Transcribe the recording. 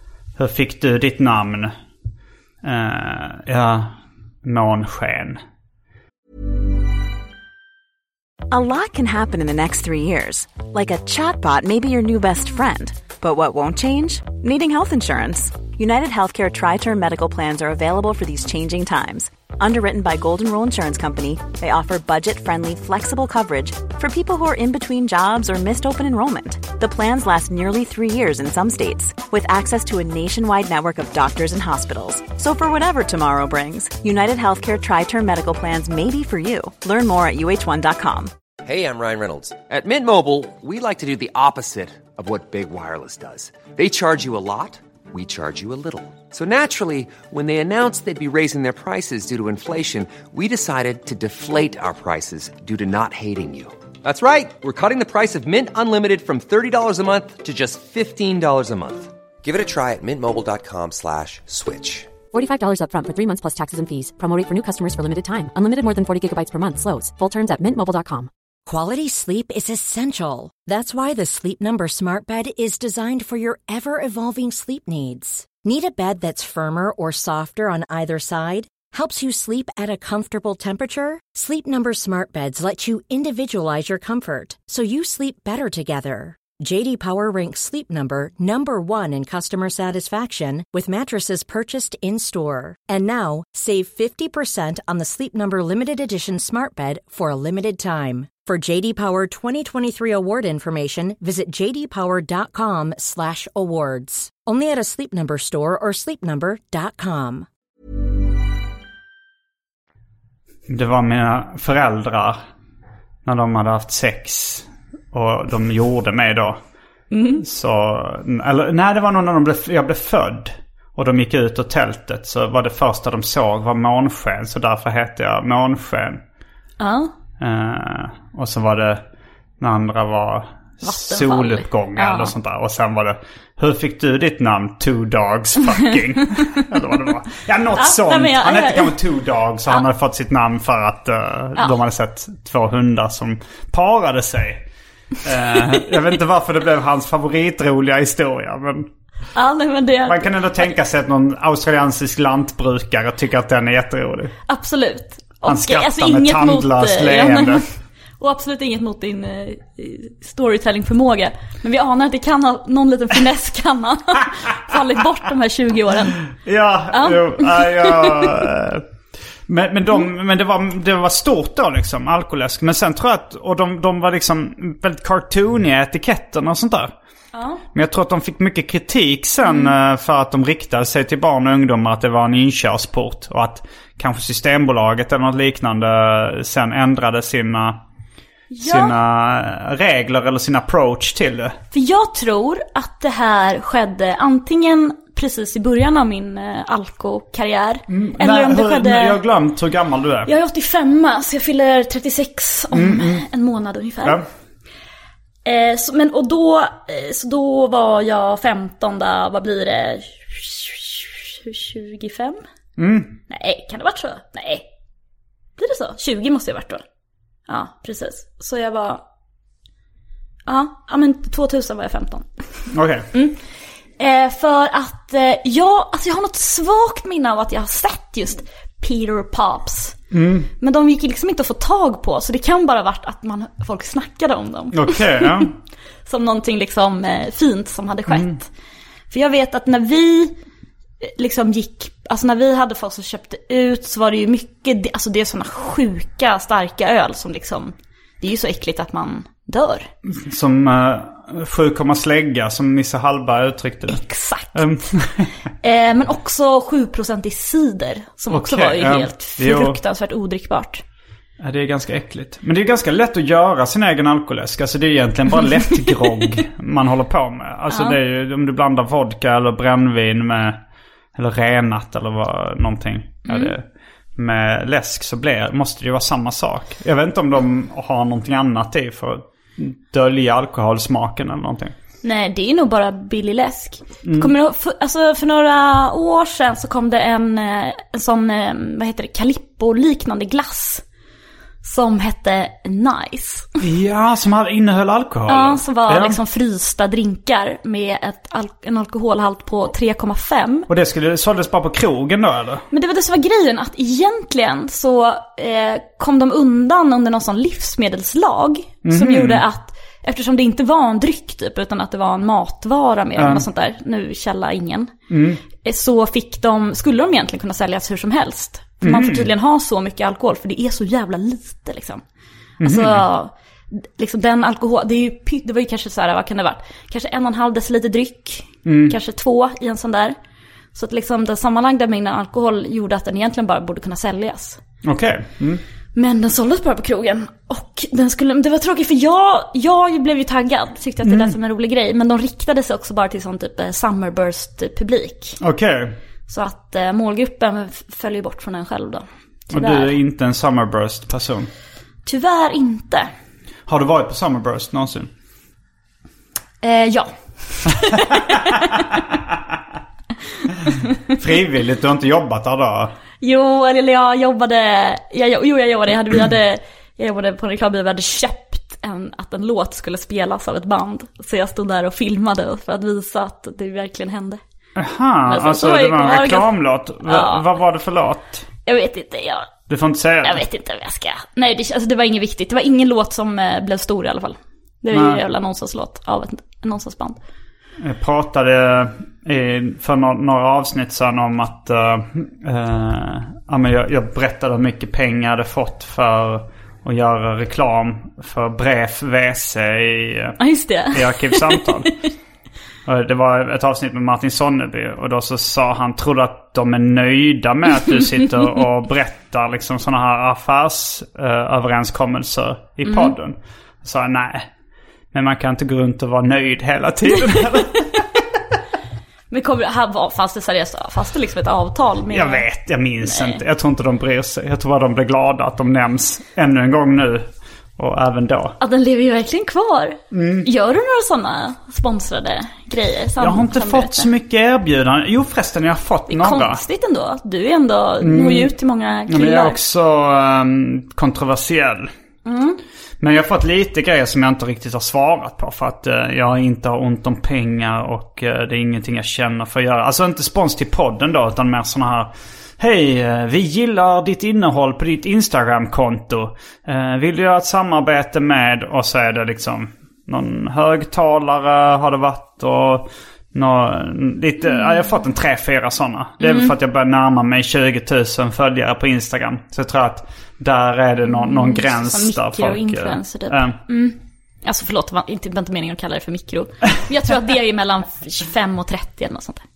hur fick du ditt namn? Eh, ja, månsken. A lot can happen in the next three years. Like a chatbot may be your new best friend. But what won't change? Needing health insurance. United Healthcare Tri Term Medical Plans are available for these changing times. Underwritten by Golden Rule Insurance Company, they offer budget friendly, flexible coverage for people who are in between jobs or missed open enrollment. The plans last nearly three years in some states, with access to a nationwide network of doctors and hospitals. So, for whatever tomorrow brings, United Healthcare Tri Term Medical Plans may be for you. Learn more at uh1.com. Hey, I'm Ryan Reynolds. At Mint Mobile, we like to do the opposite of what Big Wireless does. They charge you a lot, we charge you a little. So naturally, when they announced they'd be raising their prices due to inflation, we decided to deflate our prices due to not hating you. That's right. We're cutting the price of Mint Unlimited from $30 a month to just $15 a month. Give it a try at mintmobile.com slash switch. $45 upfront for three months plus taxes and fees. Promo rate for new customers for limited time. Unlimited more than 40 gigabytes per month. Slows. Full terms at mintmobile.com. Quality sleep is essential. That's why the Sleep Number Smart Bed is designed for your ever evolving sleep needs. Need a bed that's firmer or softer on either side? Helps you sleep at a comfortable temperature? Sleep Number Smart Beds let you individualize your comfort so you sleep better together. JD Power ranks Sleep Number number 1 in customer satisfaction with mattresses purchased in-store. And now, save 50% on the Sleep Number limited edition Smart Bed for a limited time. For JD Power 2023 award information, visit jdpower.com/awards. Only at a Sleep Number store or sleepnumber.com. Det var mina föräldrar när de hade haft sex och de gjorde mig då. Så, eller nej det var nog när de blev, jag blev född. Och de gick ut ur tältet så var det första de såg var månsken. Så därför hette jag Månsken. Ja. Eh, och så var det, den andra var Vattenfall. soluppgångar Ja. eller sånt där. Och sen var det, hur fick du ditt namn? Two dogs fucking. eller vad det var. Ja, något sånt. nej, men jag- han hette jag- kanske Two dogs så han hade fått sitt namn för att eh, de hade sett två hundar som parade sig. Eh, jag vet inte varför det blev hans favoritroliga historia. Men Ja, nej, men det... man kan ändå tänka sig att någon australiensisk lantbrukare tycker att den är jätterolig. Absolut. Och, Han skrattar med inget mot, tandlöst eh, leende. ja, och absolut inget mot din eh, storytellingförmåga. Men vi anar att det kan ha, någon liten finess kan ha fallit bort de här 20 åren. Ja, jo, ja, ja, eh, men, men, de, men det, var, det var stort då liksom, alkoläsk. Men sen tror jag att, och de, de var liksom väldigt cartooniga i etiketten och sånt där. Men jag tror att de fick mycket kritik sen Mm. eh, för att de riktade sig till barn och ungdomar att det var en inkörsport. Och att kanske Systembolaget eller något liknande eh, sen ändrade sina, sina eh, regler eller sin approach till det. För jag tror att det här skedde antingen precis i början av min eh, alkokarriär. eller Nej, om det hur- skedde... Jag har Jag... glömt hur gammal du är. är 85 så jag fyller 36 om en månad ungefär. Mm, Ja. Eh, så, men, och då, eh, så då var jag 15, där, vad blir det? 25? Nej, kan det varit så? Nej. Blir det så? 20 måste jag varit då. Ja, precis. Så jag var... Ja, ja men 2000 var jag 15. Okej. Mm. Eh, för att eh, jag, alltså jag har något svagt minne av att jag har sett just Peter Pops. Men de gick liksom inte att få tag på, så det kan bara ha varit att man, folk snackade om dem Okej, ja. som någonting liksom eh, fint som hade skett. För jag vet att när vi eh, liksom gick, alltså när vi hade folk som köpte ut så var det ju mycket, det- alltså det är sådana sjuka starka öl som liksom, det är ju så äckligt att man dör. Som uh, sju komma slägga som Nisse Hallberg uttryckte det. Exakt. Ehm, Eh, men också 7% i cider som också Okej, var ju ja. helt Jo. fruktansvärt odrickbart. ja, det är ganska äckligt. Men det är ganska lätt att göra sin egen alkoläsk. Alltså det är egentligen bara lättgrogg man håller på med. Alltså det är ju om du blandar vodka eller brännvin med... Eller renat eller vad, någonting. Ja, det, med läsk så blir, måste det ju vara samma sak. Jag vet inte om de har någonting annat i för att dölja alkoholsmaken eller någonting. Nej, det är nog bara billig läsk. Kommer du, ihåg- för, alltså för några år sedan så kom det en, eh, en sån, eh, vad heter det, Calippo-liknande glass. Som hette Nice. Ja, som hade- innehöll alkohol. Ja, som var Ja. liksom frysta drinkar med ett, al- en alkoholhalt på 3,5. Och det skulle, såldes bara på krogen då eller? Men det var det som var grejen, att egentligen så eh, kom de undan under någon sån livsmedelslag. Som gjorde att, eftersom det inte var en dryck typ, utan att det var en matvara mer, eller något sånt där, nu källa ingen. Eh, så fick de, skulle de egentligen kunna säljas hur som helst. För man får tydligen ha så mycket alkohol, för det är så jävla lite liksom. Alltså, liksom den alkohol, det, är ju, py- det var ju kanske så här, vad kan det ha varit? Kanske en och en halv deciliter dryck, kanske två i en sån där. Så att liksom den sammanlagda mängden alkohol gjorde att den egentligen bara borde kunna säljas. Okej. Mm. Men den såldes bara på krogen. Och den skulle, det var tråkigt för jag, jag blev ju taggad, tyckte att det Mm. lät som en rolig grej. Men de riktade sig också bara till sån typ eh, Summerburst-publik. Okej. Så att eh, målgruppen f- föll ju bort från en själv då. Och du är Tyvärr. inte en Summerburst-person. Tyvärr inte. Har du varit på Summerburst någonsin? Eh, ja. Frivilligt? Du har inte jobbat där då? Jo, eller jag jobbade, jag, jo jag jobbade, jag hade, vi hade, jag jobbade på en reklambyrå, vi hade köpt än att en låt skulle spelas av ett band. Så jag stod där och filmade för att visa att det verkligen hände. Aha, Alltså, alltså, så var det var det- en reklamlåt. Va, Ja. Vad var det för låt? Jag vet inte, jag, Du får inte säga jag det. vet inte vad jag ska... Nej, det, alltså, det var inget viktigt. Det var ingen låt som eh, blev stor i alla fall. Det var ju en Nej. jävla nonsenslåt av ett nonsensband. Jag pratade i, för no- några avsnitt sedan om att eh, eh, ja, men jag, jag berättade hur mycket pengar jag hade fått för att göra reklam för Bref WC i, eh, Ja, just det. i Arkivsamtal. Och det var ett avsnitt med Martin Sonneby och då så sa han, tror du att de är nöjda med att du sitter och berättar liksom sådana här affärsöverenskommelser i Mm. podden? Jag sa nej, men man kan inte gå runt och vara nöjd hela tiden. Men kommer, här var, fanns det seriöst, fanns det liksom ett avtal med... Jag vet, jag minns inte. Jag tror inte de bryr sig. Jag tror bara de blir glada att de nämns ännu en gång nu. Och även då. Ja, den lever ju verkligen kvar. Gör du några sådana sponsrade grejer? Sam, Mm. Jag har inte samarbete? fått så mycket erbjudanden. Jo förresten, jag har fått Det är några. konstigt ändå. Du är ändå, når ju ut till många Mm. Men killar. jag är också ehm, kontroversiell. Men jag har fått lite grejer som jag inte riktigt har svarat på. För att eh, jag inte har ont om pengar och eh, det är ingenting jag känner för att göra. Alltså inte spons till podden då, utan mer sådana här... Hej, eh, vi gillar ditt innehåll på ditt Instagram-konto. Eh, Vill du göra ett samarbete med? Och så är det liksom någon högtalare har det varit och nå, lite, ja, jag har fått en tre, fyra sådana. Det är väl för att jag börjar närma mig 20 000 följare på Instagram. Så jag tror att där är det någon, någon gräns som där folk... mikroinfluencer typ. eh, Alltså förlåt, det var inte, det var inte meningen att kalla det för mikro. Men jag tror att det är mellan 25 och 30 eller något sånt